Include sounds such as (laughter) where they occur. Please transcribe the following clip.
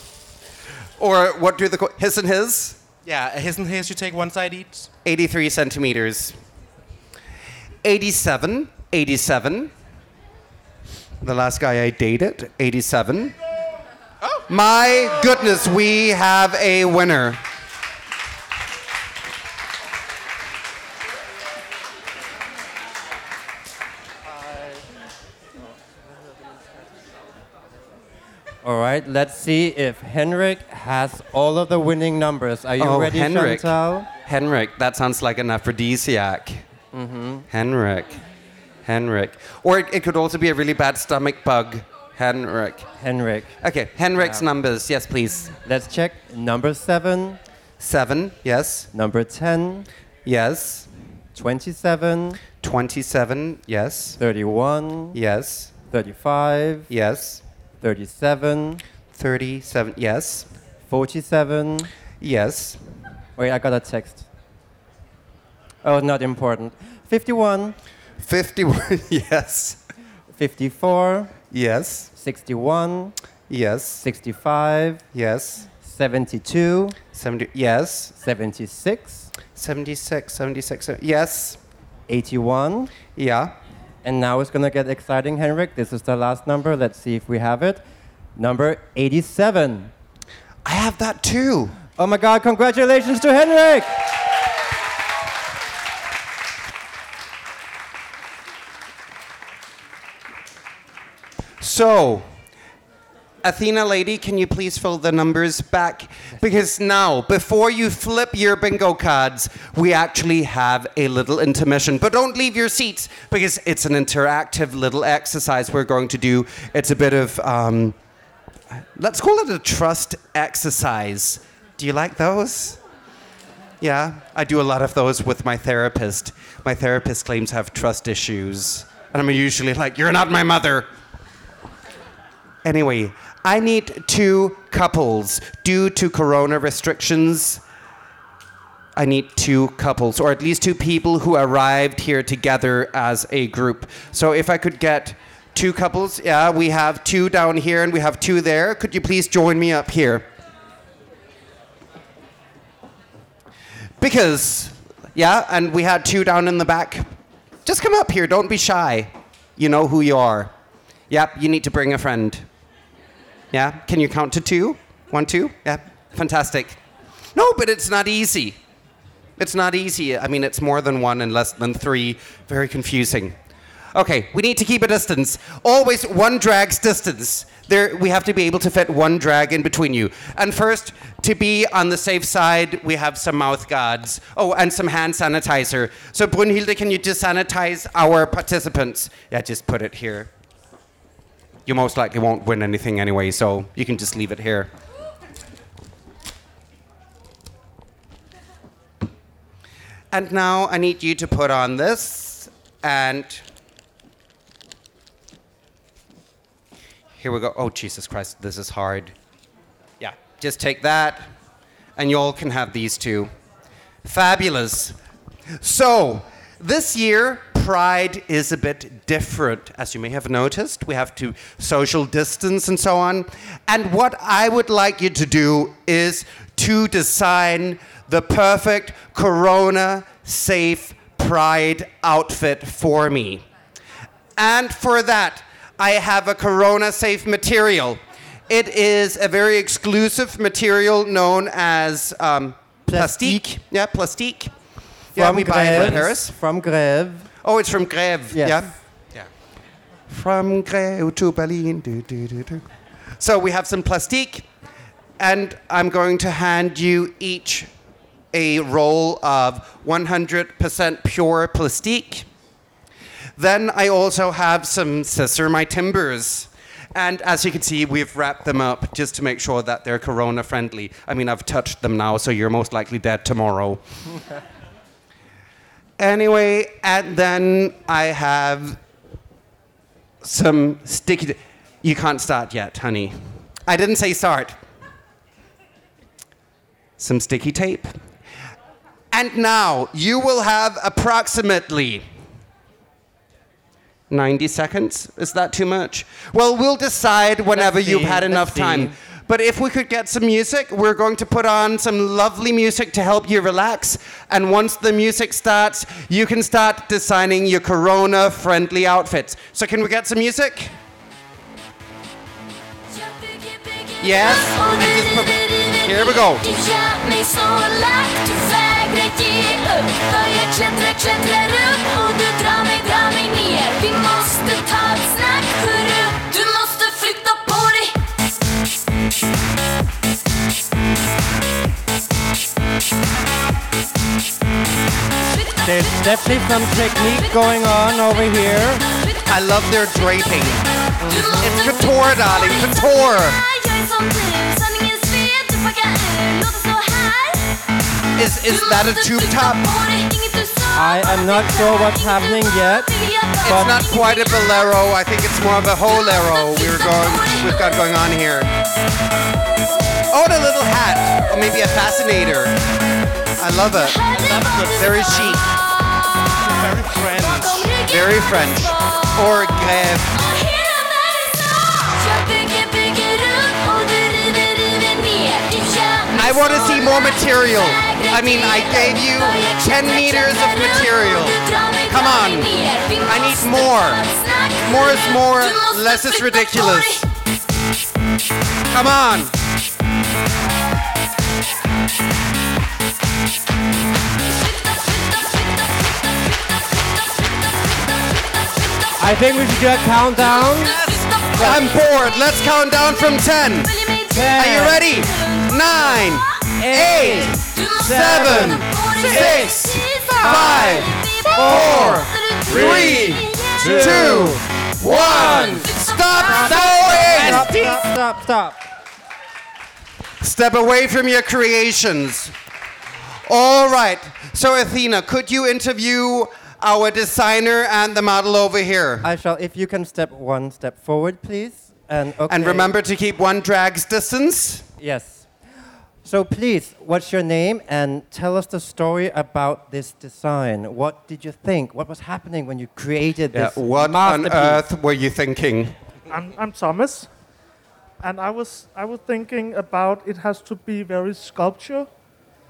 Or what do the co- his and his? Yeah, his and his, you take one side each. 83 centimeters. 87, 87. The last guy I dated, 87. My goodness, we have a winner. All right, let's see if Henrik has all of the winning numbers. Are you oh, ready, Henrik. Chantal? Henrik, that sounds like an aphrodisiac. Mm-hmm. Henrik. Henrik. Or it, it could also be a really bad stomach bug. Henrik. Henrik. Okay, Henrik's numbers. Yes, please. Let's check. Number seven, Seven. Yes. number 10, Yes. 27, 27. Yes. 31, Yes. 35, Yes. 37, 37. Yes. 47. Yes. Wait, I got a text. Oh, not important. 51, 51. (laughs) yes. 54, Yes. 61, Yes. 65, Yes. 72, 70. Yes. 76, 76. 76. uh, Yes. 81. Yeah. And now it's gonna get exciting, Henrik. This is the last number. Let's see if we have it. Number 87. I have that too. Oh my God, congratulations to Henrik! So, Athena lady, can you please fill the numbers back? Because now, before you flip your bingo cards, we actually have a little intermission. But don't leave your seats because it's an interactive little exercise we're going to do. It's a bit of, um, let's call it a trust exercise. Do you like those? Yeah, I do a lot of those with my therapist. My therapist claims I have trust issues. And I'm usually like, You're not my mother. Anyway, I need two couples due to corona restrictions. I need two couples, or at least two people who arrived here together as a group. So if I could get two couples, yeah, we have two down here and we have two there. Could you please join me up here? Because, yeah, and we had two down in the back. Just come up here, don't be shy. You know who you are. Yep, you need to bring a friend. Yeah? Can you count to two? One, two? Yeah? Fantastic. No, but it's not easy. It's not easy. I mean, it's more than one and less than three. Very confusing. Okay, we need to keep a distance. Always one drag's distance. There, we have to be able to fit one drag in between you. And first, to be on the safe side, we have some mouth guards. Oh, and some hand sanitizer. So, Brunhilde, can you just sanitize our participants? Yeah, just put it here. You most likely won't win anything anyway, so you can just leave it here. And now I need you to put on this, and here we go. Oh, Jesus Christ, this is hard. Yeah, just take that, and you all can have these two. Fabulous. So, this year, Pride is a bit different. As you may have noticed, we have to social distance and so on. And what I would like you to do is to design the perfect Corona safe Pride outfit for me. And for that, I have a Corona safe material. It is a very exclusive material known as um, plastique. Yeah, plastique. Yeah, From we buy it in Paris. From Grève. Oh, it's from Grève. Yes. Yeah. Yeah. From Grève to Berlin. Do, do, do, do. So we have some plastique, and I'm going to hand you each a roll of 100% pure plastique. Then I also have some scissor my timbers. And as you can see, we've wrapped them up just to make sure that they're corona friendly. I mean, I've touched them now, so you're most likely dead tomorrow. (laughs) Anyway, and then I have some sticky. You can't start yet, honey. I didn't say start. Some sticky tape. And now you will have approximately 90 seconds. Is that too much? Well, we'll decide whenever you've had enough time. But if we could get some music, we're going to put on some lovely music to help you relax. And once the music starts, you can start designing your corona friendly outfits. So, can we get some music? Yes. Here we go. There's definitely some technique going on over here. I love their draping. It's couture, darling, couture. Jag är som du, sanningens sved, du fuckar ur Låter så här Is, is that a tube top? I am not sure what's happening yet. It's not quite a bolero. I think it's more of a holero. We're going. We've got going on here. Oh, and a little hat, or maybe a fascinator. I love it. Very chic, Very French. very French. Or grève. I want to see more material. I mean, I gave you 10 meters of material. Come on. I need more. More is more, less is ridiculous. Come on. I think we should do a countdown. I'm bored. Let's count down from 10. Are you ready? Nine, eight, seven, six, five, four, three, two, one. Stop going! Stop, stop, stop, stop. Step away from your creations. All right. So, Athena, could you interview our designer and the model over here? I shall, if you can step one step forward, please. And, okay. And remember to keep one drag's distance. Yes. So please, what's your name? And tell us the story about this design. What did you think? What was happening when you created Yeah, this what on earth were you thinking? I'm, I'm Thomas, and I was I was thinking about it has to be very sculpture,